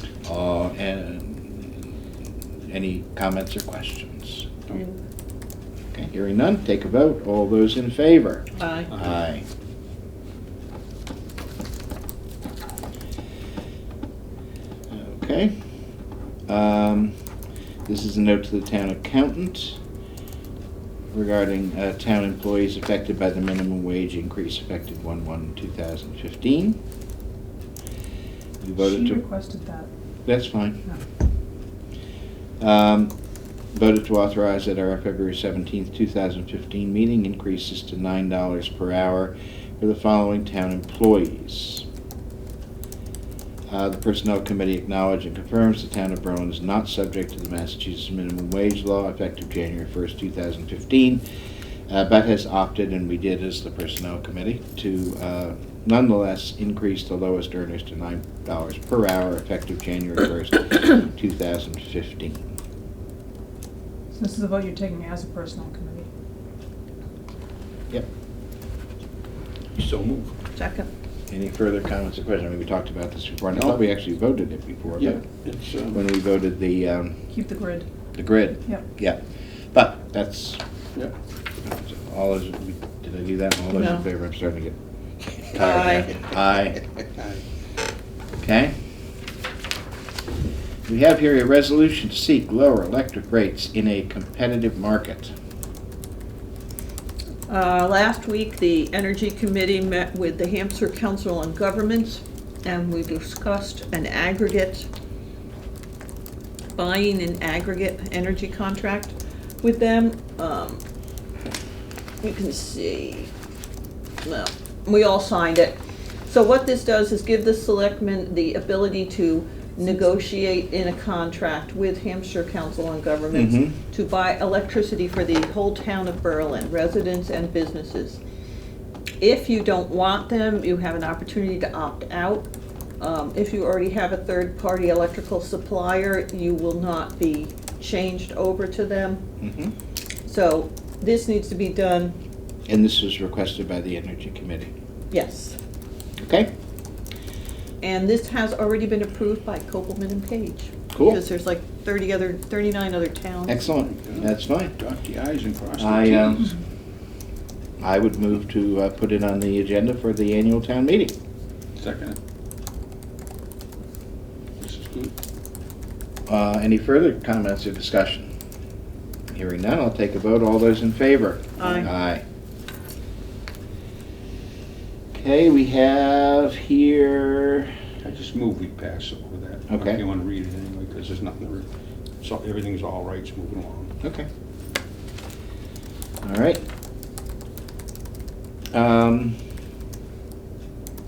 Uh, And any comments or questions? Okay, hearing none, take a vote. All those in favor? Aye. Aye. Okay. Um, This is a note to the town accountant regarding uh, town employees affected by the minimum wage increase effective one one two thousand fifteen. You voted to, She requested that. that's fine. No. Um, Voted to authorize at our February 17th, 2015 meeting increases to $9 per hour for the following town employees. Uh, The Personnel Committee acknowledges and confirms the town of Berlin is not subject to the Massachusetts minimum wage law effective January 1st, 2015, uh, but has opted, and we did as the Personnel Committee, to uh, nonetheless increase the lowest earners to $9 per hour effective January 1st, 2015. So This is the vote you're taking as a personnel committee. Yep. So move. Second. Any further comments or questions? I mean, we talked about this before, and I thought we actually voted it before, Yeah, but it's, uh, when we voted the, um, Keep the grid. the grid. Yep. Yeah, but that's, yeah. all those, did I do that? All those in No. favor, I'm starting to get tired. now. Aye. Okay. We have here a resolution to seek lower electric rates in a competitive market. Uh, Last week, the Energy Committee met with the Hampshire Council on Governments, and we discussed an aggregate, buying an aggregate energy contract with them. Um, You can see, well, we all signed it. So what this does is give the selectmen the ability to negotiate in a contract with Hampshire Council on Governments Mhm. to buy electricity for the whole town of Berlin, residents and businesses. If you don't want them, you have an opportunity to opt out. Um, If you already have a third-party electrical supplier, you will not be changed over to them. Mhm. So this needs to be done, And this was requested by the Energy Committee. yes. Okay? And this has already been approved by Copeland and Page. Cool. Because there's like 30 other, 39 other towns. Excellent. That's fine. Dot the i's and cross I, the um, t's. I would move to uh, put it on the agenda for the annual town meeting. Second. This is good. Uh, Any further comments or discussion? Hearing none, I'll take a vote. All those in favor? Aye. Aye. Okay, we have here, I just move we pass over that. I Okay. don't want to read it anyway, because there's nothing, to re- so everything's all right, it's moving along. okay. All right. Um,